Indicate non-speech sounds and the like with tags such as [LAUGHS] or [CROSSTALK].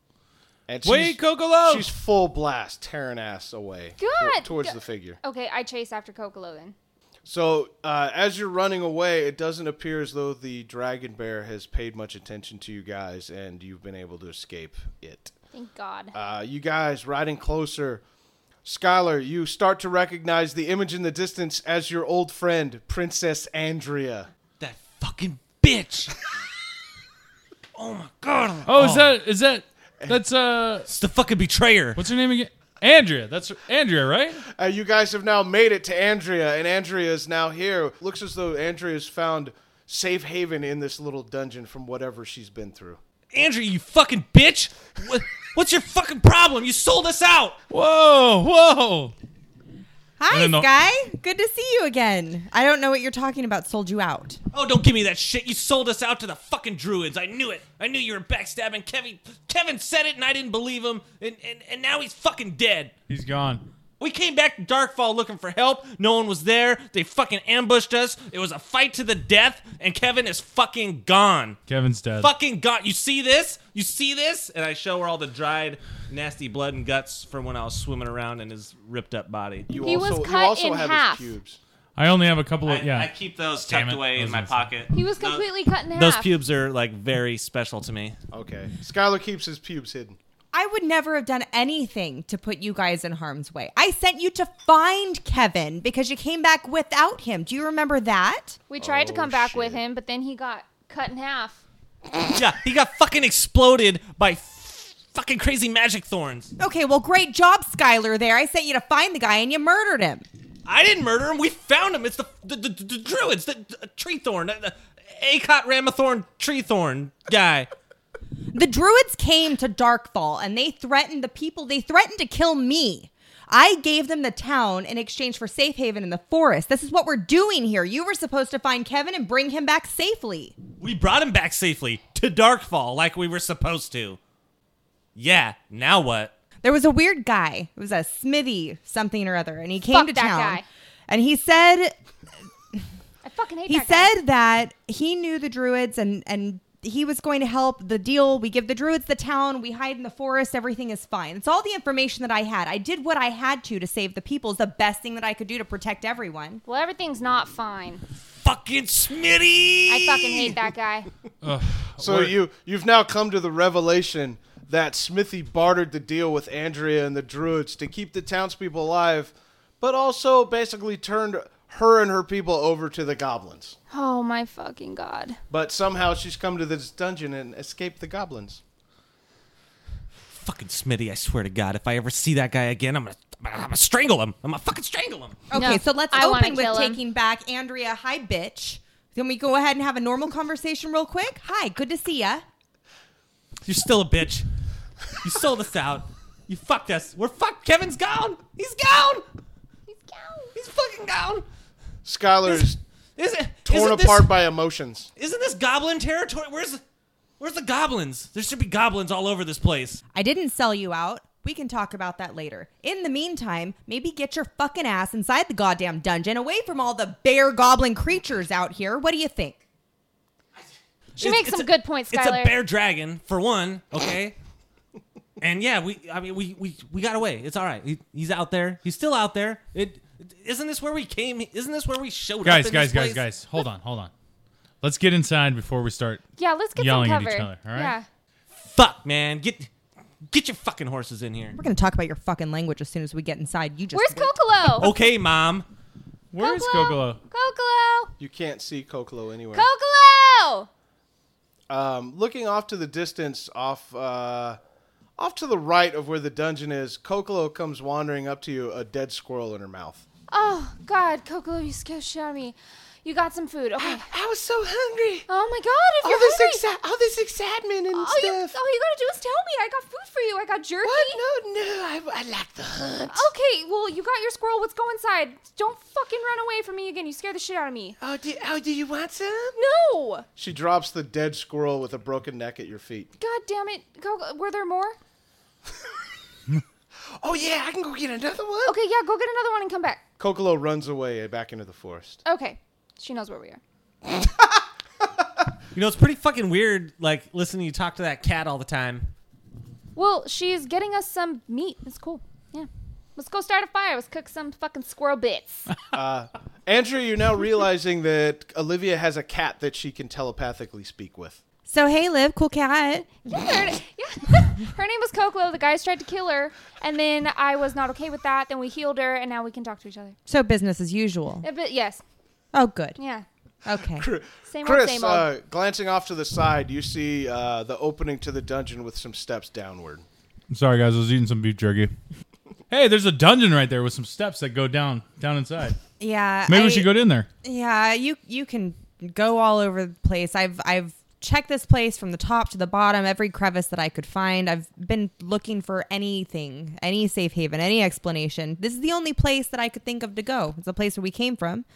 And Wait, she's- Kokolo. She's full blast tearing ass away to- God! towards Go- the figure. Okay, I chase after Kokolo then. So uh, as you're running away, it doesn't appear as though the dragon bear has paid much attention to you guys, and you've been able to escape it. Thank God. Uh, you guys riding closer. Skylar, you start to recognize the image in the distance as your old friend, Princess Andrea. That fucking bitch. oh my god. Oh, is that is that that's uh It's the fucking betrayer. what's her name again? Andrea. That's Andrea, right? Uh, you guys have now made it to Andrea, and Andrea is now here. Looks as though Andrea's found safe haven in this little dungeon from whatever she's been through. Andrew, you fucking bitch. What, what's your fucking problem? You sold us out. Whoa, whoa. Hi, don't know. Sky. Good to see you again. I don't know what you're talking about. Sold you out. Oh, don't give me that shit. You sold us out to the fucking druids. I knew it. I knew you were backstabbing Kevin. Kevin said it and I didn't believe him. And, and, and now he's fucking dead. He's gone. We came back to Darkfall looking for help. No one was there. They fucking ambushed us. It was a fight to the death, and Kevin is fucking gone. Kevin's dead. Fucking gone. You see this? You see this? And I show her all the dried, nasty blood and guts from when I was swimming around in his ripped up body. You He was also, cut you also in have half. his pubes. I only have a couple of I, yeah. I keep those Damn tucked it. away I in was my gonna say. pocket. He was completely cut in half. Those pubes are like very special to me. Okay. Skylar keeps his pubes hidden. I would never have done anything to put you guys in harm's way. I sent you to find Kevin because you came back without him. Do you remember that? We tried to Oh, come back with shit. him, but then he got cut in half. Yeah, he got fucking exploded by f- fucking crazy magic thorns. Okay, well, great job, Skylar, there. I sent you to find the guy and you murdered him. I didn't murder him. We found him. It's the the, the, the druids, the, the tree thorn, the, the Acot Ramathorn tree thorn guy. The druids came to Darkfall and they threatened the people. They threatened to kill me. I gave them the town in exchange for safe haven in the forest. This is what we're doing here. You were supposed to find Kevin and bring him back safely. We brought him back safely to Darkfall, like we were supposed to. Yeah. Now what? There was a weird guy. It was a Smithy something or other, and he came Fuck to that town. guy. And he said I fucking hate he that guy. said that he knew the druids and and he was going to help the deal we give the druids the town we hide in the forest everything is fine it's all the information that i had i did what i had to to save the people it's the best thing that i could do to protect everyone Well, everything's not fine. Fucking Smitty. I fucking hate that guy. So you you've now come to the revelation that Smithy bartered the deal with Andrea and the Druids to keep the townspeople alive, but also basically turned her and her people over to the goblins. Oh my fucking god. But somehow she's come to this dungeon and escaped the goblins. Fucking Smitty, I swear to God, if I ever see that guy again, I'm gonna, I'm gonna, I'm gonna strangle him. I'm gonna fucking strangle him. Okay, No, so let's I wanna open with kill him. taking back Andrea. Hi, bitch. Then we go ahead and have a normal conversation real quick. Hi, good to see ya. You're still a bitch. You sold us out. You fucked us. We're fucked. Kevin's gone. He's gone. He's gone. He's fucking gone. Skylar's Is it torn isn't apart This, by emotions. isn't this goblin territory? Where's where's the goblins? There should be goblins all over this place. I didn't sell you out. We can talk about that later. In the meantime, maybe get your fucking ass inside the goddamn dungeon, away from all the bear goblin creatures out here. What do you think? She It's- makes it's some a- good points, It's a Skylar. bear dragon for one. Okay. [LAUGHS] and yeah, we I mean we we we got away. It's all right. He, he's out there. He's still out there. It. Isn't this where we came? Isn't this where we showed Guys, up? in guys, this guys, place? guys. Hold on, hold on. Let's get inside before we start. Yeah, let's get Yelling some at cover. each other, all right? Yeah. Fuck, man. Get get your fucking horses in here. We're gonna talk about your fucking language as soon as we get inside. You just Where's Kokolo? Okay, mom. Where is Kokolo? Kokolo? Kokolo. You can't see Kokolo anywhere. Kokolo. um, looking off to the distance, off uh, off to the right of where the dungeon is, Kokolo comes wandering up to you, a dead squirrel in her mouth. Oh God, Kokolo, you scared the shit out of me. You got some food. [GASPS] Okay. I was so hungry. Oh my God, if you're hungry. all this excitement and all, you, all you gotta do is tell me. I got food for you. I got jerky. Oh, No, no, I, I like the hunt. Okay, well, you got your squirrel. Let's go inside. Don't fucking run away from me again. You scared the shit out of me. Oh, do, oh, do you want some? No! She drops the dead squirrel with a broken neck at your feet. God damn it. Go, were there more? Oh yeah, I can go get another one. Okay, yeah, go get another one and come back. Kokolo runs away back into the forest. Okay. She knows where we are. You know, it's pretty fucking weird, like, listening you talk to that cat all the time. Well, she's getting us some meat. That's cool. Yeah. Let's go start a fire. Let's cook some fucking squirrel bits. Andrew, you're now realizing that Olivia has a cat that she can telepathically speak with. So hey, Liv, cool cat. Her, [LAUGHS] yeah. her name was Koklo. The guys tried to kill her, and then I was not okay with that. Then we healed her, and now we can talk to each other. So business as usual. Yeah, but yes, Oh, good. yeah, Okay. same old, Chris, same old. uh, glancing off to the side, you see uh, the opening to the dungeon with some steps downward. I'm sorry, guys. I was eating some beef jerky. hey, there's a dungeon right there with some steps that go down, down inside. Yeah. Maybe I- we should go in there. Yeah, you you can go all over the place. I've I've checked this place from the top to the bottom, every crevice that I could find. I've been looking for anything, any safe haven, any explanation. This is the only place that I could think of to go. It's the place where we came from.